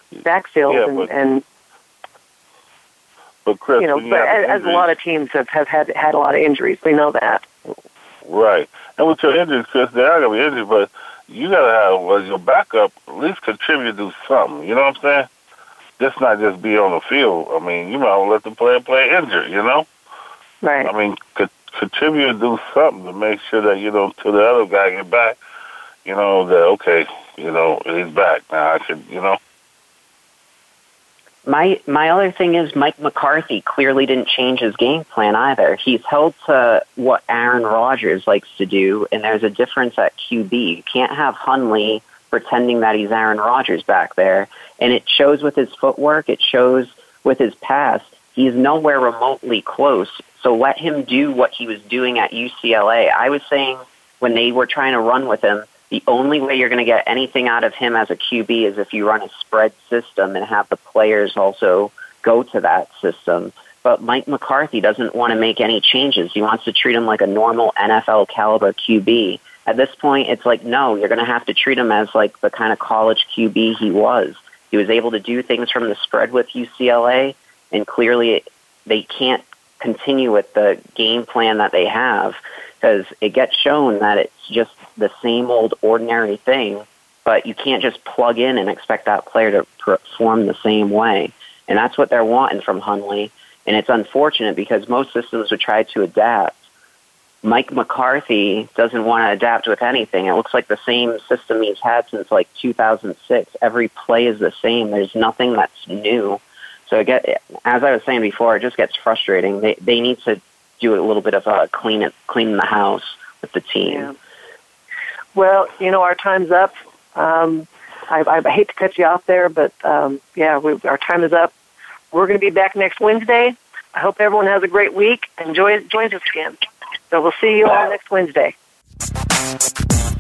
backfield yeah, and, but, and but Chris, you know, but as, as a lot of teams have, have had had a lot of injuries, we know that. Right. And with your injuries, Chris, they are to be injured, but you got to have well, your backup at least contribute to something. You know what I'm saying? Just not just be on the field. I mean, you might let the player play injured, you know? Right. I mean, co- contribute do something to make sure that, you know, till the other guy get back, you know, that, okay, you know, he's back. Now I could, you know. My my other thing is Mike McCarthy clearly didn't change his game plan either. He's held to what Aaron Rodgers likes to do, and there's a difference at QB. You can't have Hundley pretending that he's Aaron Rodgers back there, and it shows with his footwork. It shows with his pass. He's nowhere remotely close. So let him do what he was doing at UCLA. I was saying when they were trying to run with him, the only way you're going to get anything out of him as a QB is if you run a spread system and have the players also go to that system. But Mike McCarthy doesn't want to make any changes. He wants to treat him like a normal NFL caliber QB. At this point, it's like, no, you're going to have to treat him as like the kind of college QB he was. He was able to do things from the spread with UCLA, and clearly they can't continue with the game plan that they have because it gets shown that it's just the same old ordinary thing, but you can't just plug in and expect that player to perform the same way. And that's what they're wanting from Hundley. And it's unfortunate because most systems would try to adapt. Mike McCarthy doesn't want to adapt with anything. It looks like the same system he's had since like 2006. Every play is the same. There's nothing that's new. So it get, as I was saying before, it just gets frustrating. They they need to do a little bit of a clean it, clean the house with the team. Yeah. Well, you know, our time's up. Um, I, I hate to cut you off there, but um, yeah, we, our time is up. We're going to be back next Wednesday. I hope everyone has a great week and join, joins us again. So we'll see you all next Wednesday.